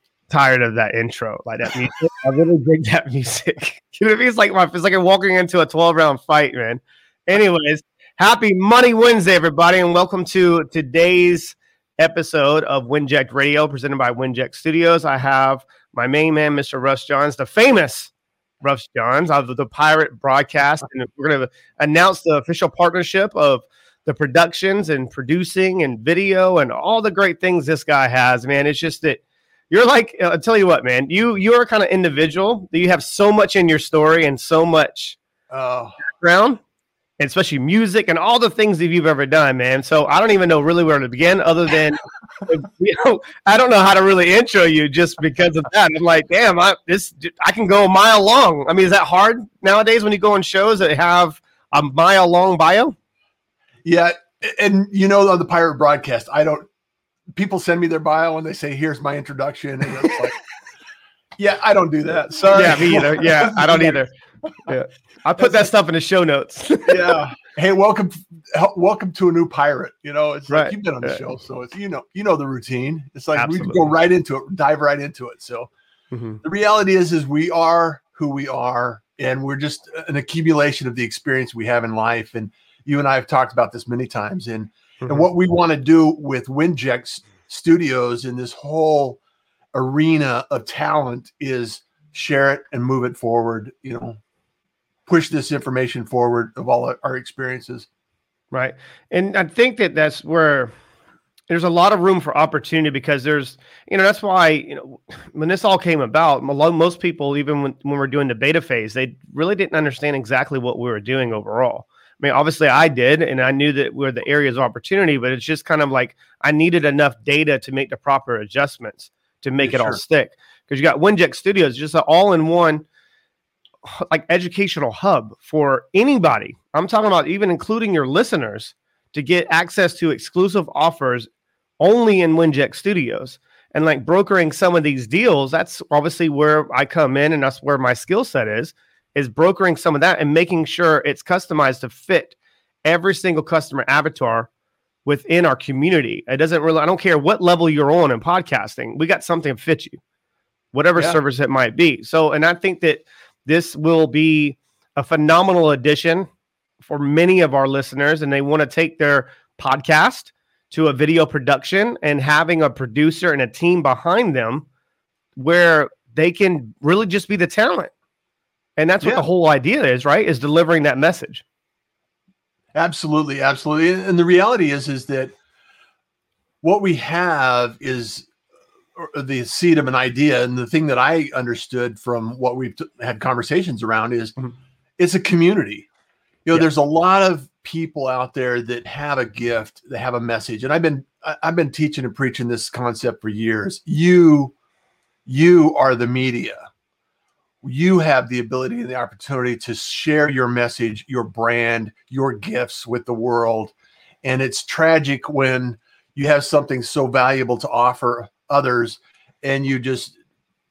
tired of that intro, like that music. I really dig that music. it feels like my it's like I'm walking into a 12 round fight, man. Anyways, happy Money Wednesday, everybody, and welcome to today's episode of Winject Radio, presented by Winject Studios. I have my main man, Mr. Russ Johns, the famous Russ Johns of the Pirate Broadcast, and we're to announce the official partnership of the productions and producing and video and all the great things this guy has. Man, it's just that you're like uh, I'll tell you what, man. You you're kind of individual. that You have so much in your story and so much oh. background, and especially music and all the things that you've ever done, man. So I don't even know really where to begin, other than you know I don't know how to really intro you just because of that. I'm like, damn, I this I can go a mile long. I mean, is that hard nowadays when you go on shows that have a mile long bio? Yeah, and you know on the pirate broadcast, I don't people send me their bio and they say, "Here's my introduction," and it's like, "Yeah, I don't do that." Sorry. Yeah, me either. Yeah, I don't either. Yeah, I put that stuff in the show notes. yeah. Hey, welcome, welcome to a new pirate. You know, it's right. like you've been on the show, so it's you know, you know the routine. It's like Absolutely. we go right into it, dive right into it. So mm-hmm. the reality is, is we are who we are, and we're just an accumulation of the experience we have in life. And you and I have talked about this many times, and Mm-hmm. And what we want to do with Winject Studios in this whole arena of talent is share it and move it forward, you know, push this information forward of all our experiences. Right. And I think that that's where there's a lot of room for opportunity because there's, you know, that's why, you know, when this all came about, most people, even when, when we're doing the beta phase, they really didn't understand exactly what we were doing overall. I mean, obviously I did, and I knew that were the areas of opportunity, but it's just kind of like I needed enough data to make the proper adjustments to make it sure. all stick. Because you got Winject Studios, just an all-in-one like educational hub for anybody. I'm talking about even including your listeners to get access to exclusive offers only in Winject Studios. And like brokering some of these deals, that's obviously where I come in, and that's where my skill set is is brokering some of that and making sure it's customized to fit every single customer avatar within our community. It doesn't really, I don't care what level you're on in podcasting, we got something to fit you, whatever yeah. service it might be. So, and I think that this will be a phenomenal addition for many of our listeners, and they want to take their podcast to a video production and having a producer and a team behind them where they can really just be the talent and that's what yeah. the whole idea is, right? Is delivering that message. Absolutely, absolutely. And the reality is is that what we have is uh, the seed of an idea and the thing that I understood from what we've t- had conversations around is mm-hmm. it's a community. You know, yeah. there's a lot of people out there that have a gift, that have a message. And I've been I've been teaching and preaching this concept for years. You you are the media you have the ability and the opportunity to share your message, your brand, your gifts with the world. And it's tragic when you have something so valuable to offer others and you just